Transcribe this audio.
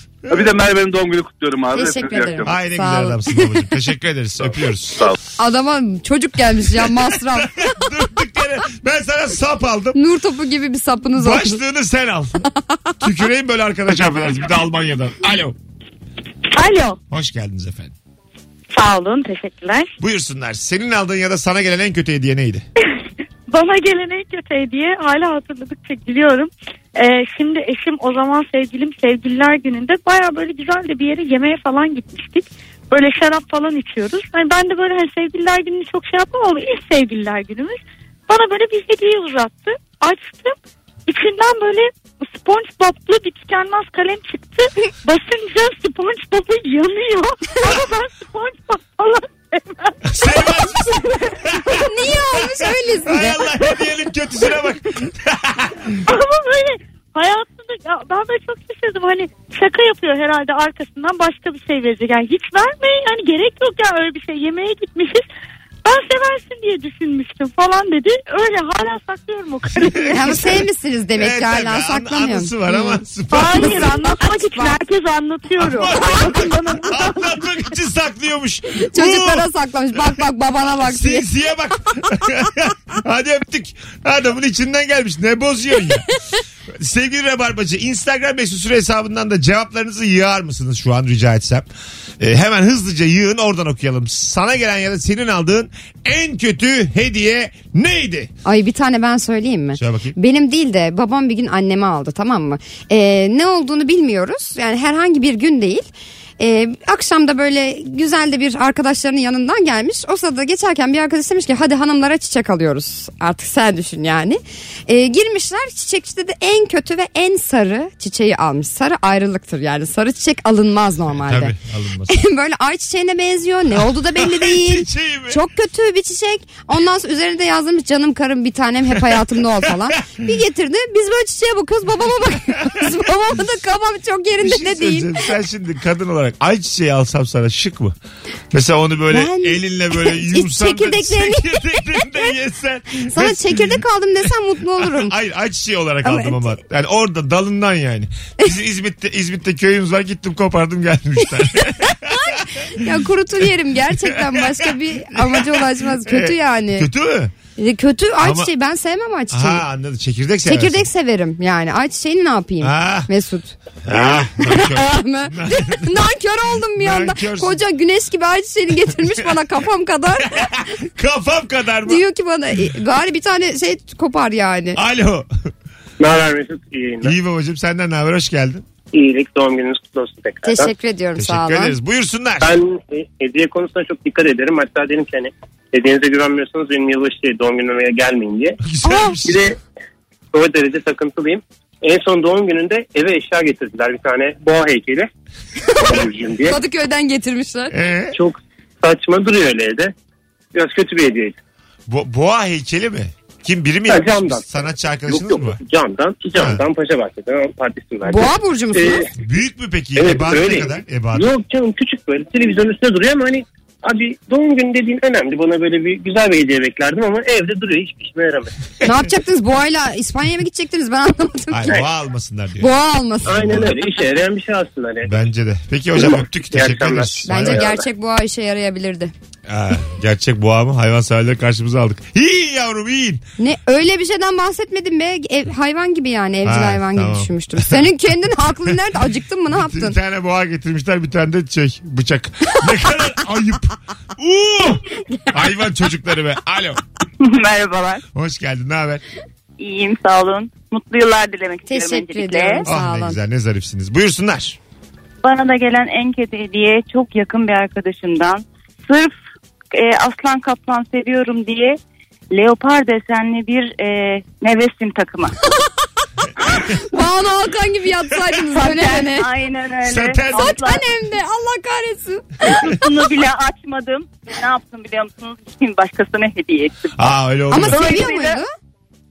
Bir de Merve'nin doğum günü kutluyorum abi. Teşekkür Hepinize iyi ederim. akşamlar. Ay ne Sağ güzel olun. adamsın babacığım. Teşekkür ederiz. Öpüyoruz. Sağ ol. Adama çocuk gelmiş ya masraf. Durduk yere ben sana sap aldım. Nur topu gibi bir sapınız oldu. Başlığını sen al. Tüküreyim böyle arkadaş affedersin. Bir de Almanya'dan. Alo. Alo. Hoş geldiniz efendim. Sağ olun teşekkürler. Buyursunlar. Senin aldığın ya da sana gelen en kötü hediye neydi? Bana gelen en kötü hediye hala hatırladıkça gülüyorum. Ee, şimdi eşim o zaman sevgilim sevgililer gününde baya böyle güzel de bir yere yemeğe falan gitmiştik. Böyle şarap falan içiyoruz. Hani ben de böyle hani sevgililer gününü çok şey yapmam ama ilk sevgililer günümüz. Bana böyle bir hediye uzattı. Açtım. İçinden böyle SpongeBob'lu bir tükenmez kalem çıktı. Basınca SpongeBob'u yanıyor. Ama ben SpongeBob falan sevmem. Sevmez misin? Niye olmuş Hay öylesine? Allah hediyenin kötüsüne bak. Ama böyle hayatında ya ben böyle çok şaşırdım. Hani şaka yapıyor herhalde arkasından başka bir şey verecek. Yani hiç vermeyin yani gerek yok ya öyle bir şey. Yemeğe gitmişiz. Ben seversin diye düşünmüştüm falan dedi. Öyle hala saklıyorum o kareyi. Ya bu sevmişsiniz demek Evet, ki tabii. hala Hmm. An- saklamıyorum. Anısı var ama. Hayır anlatmak için herkes anlatıyorum. Bakın bana- Anlatmak için saklıyormuş. Oo. Çocuklara saklamış. Bak bak babana bak diye. Sinsiye bak. Hadi öptük. Adamın içinden gelmiş. Ne bozuyorsun ya? Sevgili Rabarbacı Instagram mesut süre hesabından da cevaplarınızı yığar mısınız şu an rica etsem? Ee, hemen hızlıca yığın oradan okuyalım. Sana gelen ya da senin aldığın en kötü hediye neydi? Ay bir tane ben söyleyeyim mi? Söyle bakayım. Benim değil de babam bir gün anneme aldı tamam mı? Ee, ne olduğunu bilmiyoruz. Yani herhangi bir gün değil. Ee, akşam da böyle güzel de bir arkadaşlarının yanından gelmiş. O sırada geçerken bir arkadaş demiş ki hadi hanımlara çiçek alıyoruz. Artık sen düşün yani. Ee, girmişler çiçekçide de en kötü ve en sarı çiçeği almış. Sarı ayrılıktır yani sarı çiçek alınmaz normalde. Tabii alınmaz. böyle ay çiçeğine benziyor. Ne oldu da belli değil. Çiçeği şey mi? şey Çok kötü bir çiçek. Ondan sonra üzerine de yazdım canım karım bir tanem hep hayatımda ol falan. Bir getirdi. Biz böyle çiçeğe bakıyoruz. Babama bakıyoruz. Babamın da kafam çok Bir yerinde de şey değil. söyleyeceğim. Sen şimdi kadın olarak ayçiçeği alsam sana şık mı? Mesela onu böyle Ben- elinle böyle yumsan da çekirdeklerini- çekirdeklerinden yesen. Sana çekirdek aldım desem mutlu olurum. Hayır ayçiçeği olarak Ama- aldım ama. Yani orada dalından yani. Bizim İzmit'te, İzmit'te köyümüz var gittim kopardım geldim işte. Ya kurutur yerim gerçekten başka bir amaca ulaşmaz. Kötü yani. E, Kötü mü? E, Kötü Ama- ayçiçeği ben sevmem ayçiçeği. Ha anladım çekirdek seversin. Çekirdek severim yani. Ayçiçeğini ne yapayım? Ha. Mesut. Ha, nankör. Nankör oldum bir anda. Nankörsün. Koca güneş gibi ayçiçeğini getirmiş bana kafam kadar. Kafam kadar mı? Diyor ki bana "E, bari bir tane şey kopar yani. Alo. Ne haber Mesut? İyi yayınlar. İyi babacığım senden ne haber hoş geldin. İyilik doğum gününüz kutlu olsun tekrardan. Teşekkür ediyorum sağ Teşekkür olun. ederiz. Buyursunlar. Ben e, hediye konusunda çok dikkat ederim. Hatta dedim ki hani hediyenize güvenmiyorsanız benim yılbaşı değil, doğum günüme gelmeyin diye. Güzelmiş. Bir de o derece takıntılıyım. En son doğum gününde eve eşya getirdiler bir tane boğa heykeli. Babacığım diye. Kadıköy'den getirmişler. Ee, Çok saçma duruyor öyle evde. Biraz kötü bir hediyeydi. bo- boğa heykeli mi? Kim biri mi Ha, yapmış? camdan. Sanatçı arkadaşınız Yok yok. mı? Camdan. ki Camdan Paşa Bahçe'den Partisi'ni verdi. Boğa burcu musunuz? Ee, Büyük mü peki? Evet, Ebatı ne öyleyim. kadar? Ebatı. Yok canım küçük böyle televizyonun üstünde duruyor ama hani abi doğum günü dediğin önemli. Bana böyle bir güzel bir hediye beklerdim ama evde duruyor hiçbir işime yaramıyor. ne yapacaktınız? Boğayla İspanya'ya mı gidecektiniz? Ben anlamadım. Hayır, boğa almasınlar diyor. Boğa almasın. Aynen öyle işe yarayan bir şey aslında. Hani. Bence de. Peki hocam öptük. Teşekkür akşamlar. ederiz. Bence Bay bay. gerçek boğa işe yarayabilirdi. Ha, gerçek boğa mı? Hayvan severleri karşımıza aldık. İyi yavrum iyi. Ne öyle bir şeyden bahsetmedim be. Ev- hayvan gibi yani evcil Ha, hayvan tamam. gibi düşünmüştüm. Senin kendin aklın nerede? Acıktın mı ne yaptın? Bir tane boğa getirmişler bir tane de şey bıçak. Ne kadar ayıp. Uuu. Hayvan çocukları be. Alo. Merhabalar. Hoş geldin ne haber? İyiyim sağ olun. Mutlu yıllar dilemek istiyorum Teşekkür öncelikle. ediyorum. Sağ Ah ne olun. güzel ne zarifsiniz. Buyursunlar. Bana da gelen en kötü hediye çok yakın bir arkadaşımdan. Sırf e, aslan kaplan seviyorum diye leopar desenli bir e, nevresim takımı. Banu Alkan gibi yatsaydınız öyle yani. Aynen öyle. Saten- Asla Zaten hem de Allah kahretsin. kutusunu bile açmadım. E, Ne yaptım biliyor musunuz? Gittim başkasına hediye ettim. Aa öyle oldu. Ama seviyor Dolayısıyla- muydu?